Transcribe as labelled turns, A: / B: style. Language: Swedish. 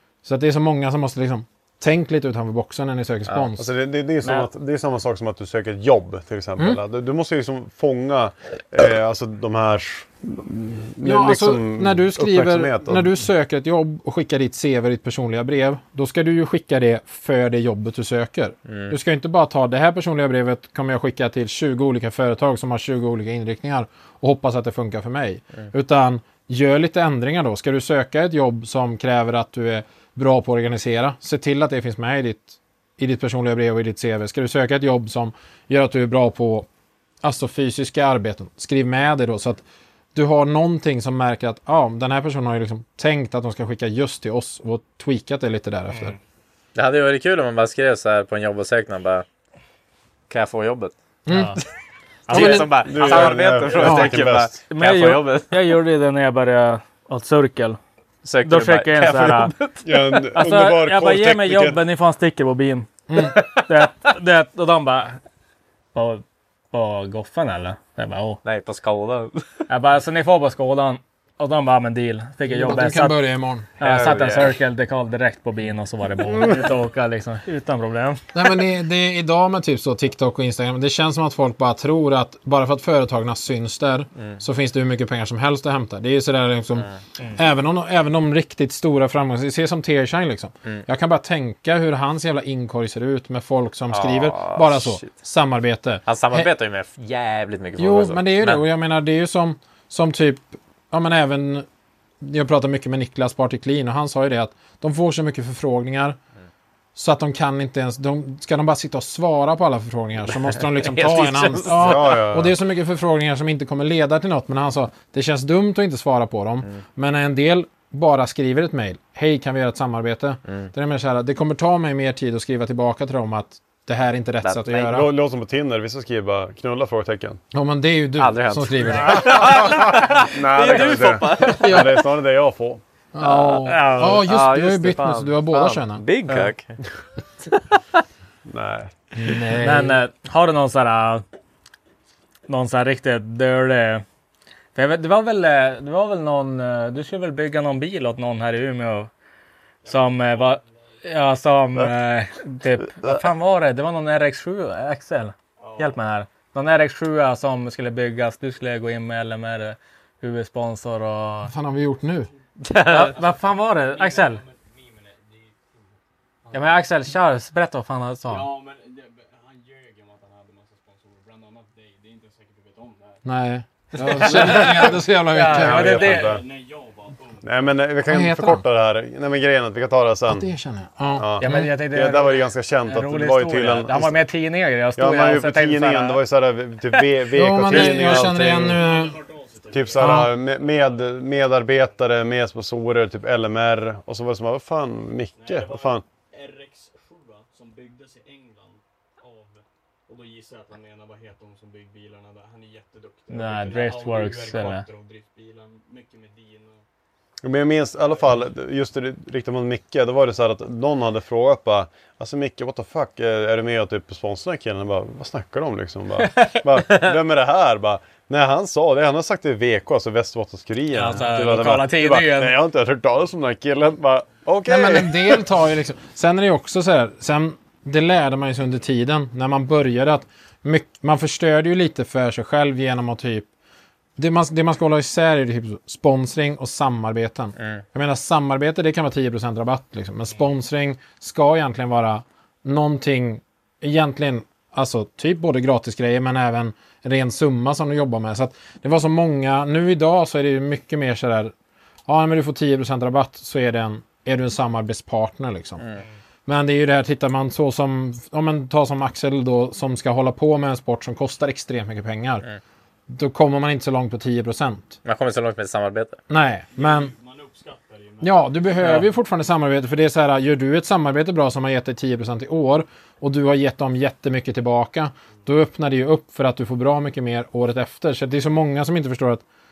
A: Så att det är så många som måste liksom Tänk lite utanför boxen när ni söker
B: Ja,
A: spons.
B: alltså det, det, det, är som
A: Men-
B: att, det är samma sak som att du söker ett jobb till exempel.
A: Mm.
B: Att Du, du måste ju liksom fånga eh, alltså de här... liksom
A: Ja, alltså, när, du
B: uppmärksamhet
A: skriver,
B: och-
A: när du söker ett jobb och skickar ditt CV, ditt personliga brev, då ska du ju skicka det för det jobbet du söker.
B: Mm.
A: Du ska ju inte bara ta det här personliga brevet kommer jag skicka till 20 olika företag som har 20 olika inriktningar och hoppas att det funkar för mig.
B: Mm.
A: Utan gör lite ändringar då. Ska du söka ett jobb som kräver att du är bra på att organisera, se till att det finns med i ditt, i ditt personliga brev och i ditt CV. Ska du söka ett jobb som gör att du är bra på alltså fysiska arbeten, skriv med det då så att du har någonting som märker att ja, den här personen har ju liksom tänkt att de ska skicka just till oss och tweakat det lite därefter.
C: Mm. Det hade ju varit kul om man bara skrev så här på en jobbansökan bara. Kan jag få jobbet?
A: Mm.
C: Ja.
D: Ja,
C: Typ
D: men-
C: som bara,
D: Nu är
C: samarbete?
D: Alltså, jag-
C: Frågetecken
D: jag-
C: bara.
D: Men
C: Kan jag få
D: gjorde-
C: jobbet?
D: Jag gjorde ju det när jag började åt Cirkel.
C: Sökte
D: Då
C: du bara,
D: skickade jag
C: "Kan
D: en
C: jag
D: så
C: få
D: här...
C: jobbet?" Ja, en
D: alltså,
C: underbar
D: jag bara, ge mig
C: korvtekniker.
D: jobben, ni får en sticker på bin.
A: Mm.
D: Det, det, och de bara... På, på Goffen eller? Jag bara, åh.
C: Nej, på Skådan.
D: Jag bara, så ni får på Skådan. Och de bara, men deal. Fick jag
A: Ja,
D: jobbet.
A: du kan
D: Satt-
A: börja imorgon.
D: Ja, jag satte en
A: Hell yeah.
D: Circle dekal direkt på bin och så var det bara ut och åka liksom. Utan problem.
A: Nej, men det, det är idag med typ så TikTok och Instagram. Det känns som att folk bara tror att bara för att företagen syns där
C: Mm.
A: så finns det hur mycket pengar som helst att hämta. Det är ju sådär liksom.
C: Mm. Mm.
A: Även, om, även om riktigt stora framgångar. Se som Tearshine liksom.
C: Mm.
A: Jag kan bara tänka hur hans jävla inkorg ser ut med folk som
C: Ah,
A: skriver. Bara så.
C: shit.
A: Samarbete.
C: Han samarbetar ju med jävligt mycket folk
A: Jo,
C: också.
A: men det är ju det. Och jag menar, det är ju som, som typ, ja men även, jag pratar mycket med Niklas Partiklin och han sa ju det att de får så mycket förfrågningar så att de kan inte ens, de, ska de bara sitta och svara på alla förfrågningar så måste de liksom ta
C: Helt
A: en annan.
C: känns-
A: Ja,
C: Ja, ja, ja.
A: Och det är så mycket förfrågningar som inte kommer leda till något. Men han sa, det känns dumt att inte svara på dem. Men när en del bara skriver ett mejl, hej kan vi göra ett samarbete?
C: Mm.
A: Det är mer så här, det kommer ta mig mer tid att skriva tillbaka till dem att det här är inte rätt sätt att göra.
B: Lå- Låt som på Tinder, vissa skriver bara knulla? frågetecken.
A: Ja men det är ju du
B: Aldrig hänt.
A: som skriver det.
B: Nej,
A: Det är
B: kan
A: du,
B: vi inte.
A: Foppa.
B: Ja, det är snarare det jag får.
A: Ja, Ja, just det. Du har ju bytt nu
C: fan.
A: så du har båda
C: Fan.
A: könen.
C: Big
A: Ja.
C: cock.
B: Nej.
A: Nej.
D: Men eh, har du någon sån här... eh, Någon sån här riktigt dörlig... För jag vet, det, var väl, eh, det var väl någon... eh, Du skulle väl bygga någon bil åt någon här i Umeå? Som eh, var... Ja, som... eh, Typ, vad fan var det? Det var någon RX7, Axel. Hjälp mig här. Någon RX7 som skulle byggas. Du skulle gå in med LMR, huvudsponsor och...
A: Vad fan har vi gjort nu?
D: Va- Vad fan var det? Axel? Ja men Axel, kör. Berätta vad fan han sa.
E: Ja, men det, han ljög om att han hade massa sponsorer. Bland annat dig. Det är inte säkert du vet om det här.
A: Nej. Jag känner inte igen det så jävla mycket.
B: Jag vet
E: det-
B: inte.
E: När jag var ung.
B: Nej men eh, vi
A: Vad
B: kan
A: heter
B: förkorta det här. Nej men grejen är att vi kan ta det här sen.
A: Ja, det känner jag.
B: Ja.
A: Ja.
D: Ja, men jag tänkte-
B: det där var ju ganska känt
D: En
B: att det
D: rolig
B: var ju
D: historia.
B: tydligen...
D: Han var med i tidningar. Jag stod
B: Ja,
D: här
B: man är
D: och
B: ju
D: så
B: på
D: jag tänkte så här-
B: tidningen. Det var ju såhär typ V-
A: Jo, men det,
B: VK-tidning
A: jag känner igen nu.
B: Typ såhär med, med, medarbetare, med sponsorer, typ LMR. Och så var det som, vad fan Micke? Vad fan?
E: RX7 som byggdes i England av, och då gissar jag att han menar vad heter hon som byggde bilarna där? Han är
A: Mm,
E: jätteduktig.
D: Nej,
E: Byggde den här
D: Driftworks,
E: Audi
D: eller?
E: R4 och driftbilen, mycket med din och...
B: Men jag minns i alla fall, just det riktat mot Micke, då var det så här att någon hade frågat bara Alltså Micke, what the fuck, eh, är du med och typ sponsrar den här killen? Jag Bara, vad snackar du om liksom? Bara, bara, vem är det här? Bara, Nej, han sa det. Han har sagt det i VK, alltså Västerbottenskuriren.
D: Ja, alltså,
B: Du bara-
D: lokala
B: du bara,
D: tidningen.
B: Nej, jag har inte hört talas om den här killen. Bara, Okej!
A: Nej, men en del tar ju liksom... Sen är det ju också så här, sen, det lärde man ju sig under tiden när man började att myck- man förstörde ju lite för sig själv genom att typ det man, det man ska hålla isär är typ sponsring och samarbeten. Jag menar samarbete det kan vara 10% rabatt liksom. Men sponsring ska egentligen vara någonting, egentligen alltså typ både gratisgrejer men även ren summa som du jobbar med. Så att det var så många, nu idag så är det ju mycket mer sådär, ja men du får 10% rabatt så är, det en, är du en samarbetspartner liksom. Men det är ju det här, tittar man så som, om man tar som Axel då som ska hålla på med en sport som kostar extremt mycket pengar. Då kommer man inte så långt på 10 procent.
C: Man kommer så långt med samarbete.
A: Nej, men... Ja, du behöver ju fortfarande samarbete. För det är så här, gör du ett samarbete bra som har gett dig 10 procent i år och du har gett dem jättemycket tillbaka. Då öppnar det ju upp för att du får bra mycket mer året efter. Så det är så många som inte förstår att